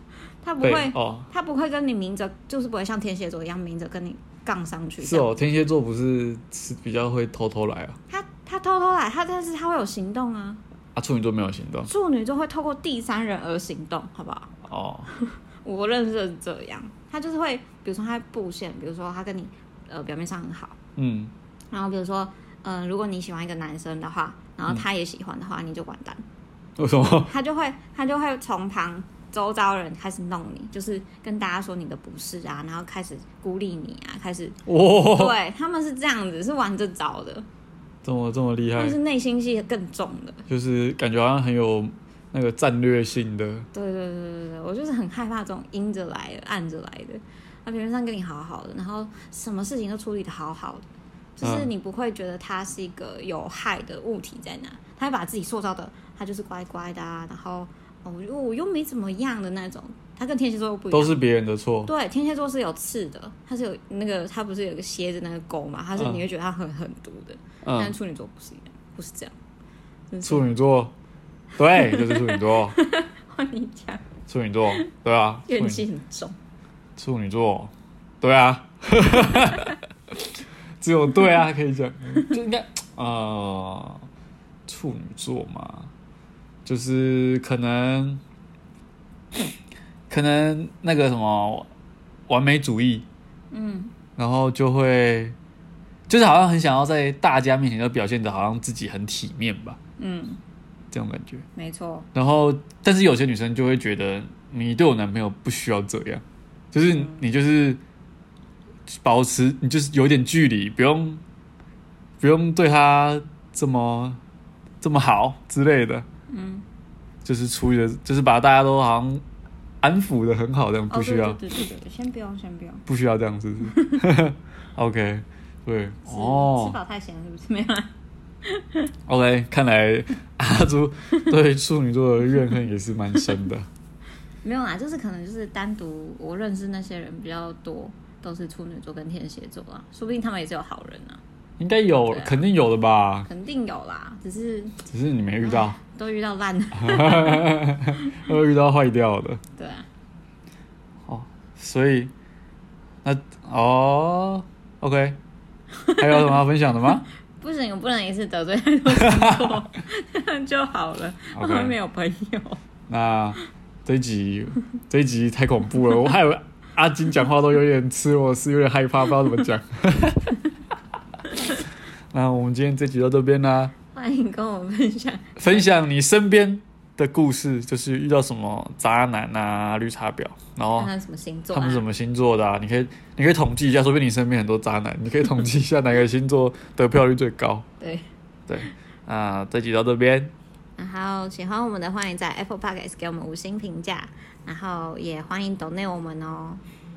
她不会对。哦，他不会跟你明着，就是不会像天蝎座一样明着跟你杠上去。是，哦，天蝎座不是是比较会偷偷来啊，他他偷偷来，他但是他会有行动啊。啊，处女座没有行动处女座会透过第三人而行动，好不好？哦，我认识的是这样，他就是会，比如说他布线，比如说他跟你呃表面上很好，嗯，然后比如说嗯、呃如果你喜欢一个男生的话，然后他也喜欢的话，你就完蛋。为什么？ 他就会他就会从旁周遭人开始弄你，就是跟大家说你的不是啊，然后开始孤立你啊，开始哇，对他们是这样子，是玩这招的。这么这么厉害但，是内心戏更重的。就是感觉好像很有那个战略性的，对对对对对，我就是很害怕这种阴着来的、暗着来的。他表面上跟你好好的，然后什么事情都处理的好好的，就是嗯你不会觉得他是一个有害的物体在那，他会把自己塑造的，他就是乖乖的、啊，然后哦我又我又没怎么样的那种。他跟天蝎座又不一样，都是别人的错，对，天蝎座是有刺的，它是有那个，它不是有一个蝎子那个钩嘛？它是嗯你会觉得它很很毒的，但嗯，是处女座不是一样，不是这样。真是处女座，对，就是处女 座，换你讲，处女座，对啊，处怨女气很重。处女座，对啊， 只有对啊可以讲，就应该呃，处女座嘛，就是可能 可能那个什么完美主义，嗯，然后就会就是好像很想要在大家面前就表现的好像自己很体面吧，嗯，这种感觉。 没错，然后，但是有些女生就会觉得你对我男朋友不需要这样，就是嗯你就是保持，你就是有点距离，不用不用对他这么这么好之类的。嗯，就是出于的，就是把大家都好像安抚的很好，这样哦，不需要、对对对对对，先不用，先不用。不需要这样，是 不是？OK，对，吃哦吃，饱太闲了是不是？ 没有啊， OK，看来阿朱对处女座的怨恨也是蛮深的。没有啊，就是可能就是单独我认识那些人比较多，都是处女座跟天蝎座啊，说不定他们也是有好人啊，应该有，对啊肯定有的吧？肯定有啦，只是只是你没遇 到，都遇到烂的，啊会遇到坏掉的。对啊，所以，那哦，OK，还有什么要分享的 吗不行，我不能一次得罪太多星座， 这样就好了，我 OK 们没有朋友。那这一集这一集太恐怖了，我还有阿金讲话都有点吃我是有点害怕，不知道怎么讲。 那我们今天这集到这边啦。欢迎跟我们分享，分享你身边的故事，就是遇到什么渣男啊、绿茶婊，然后看看什么星座他啊们？什么星座的、啊，你可以你可以统计一下，说不定你身边很多渣男，你可以统计一下哪个星座得票率最高。对，对，啊，这集到这边，然后喜欢我们的，欢迎在 Apple Podcast 给我们五星评价，然后也欢迎 d o 我们哦，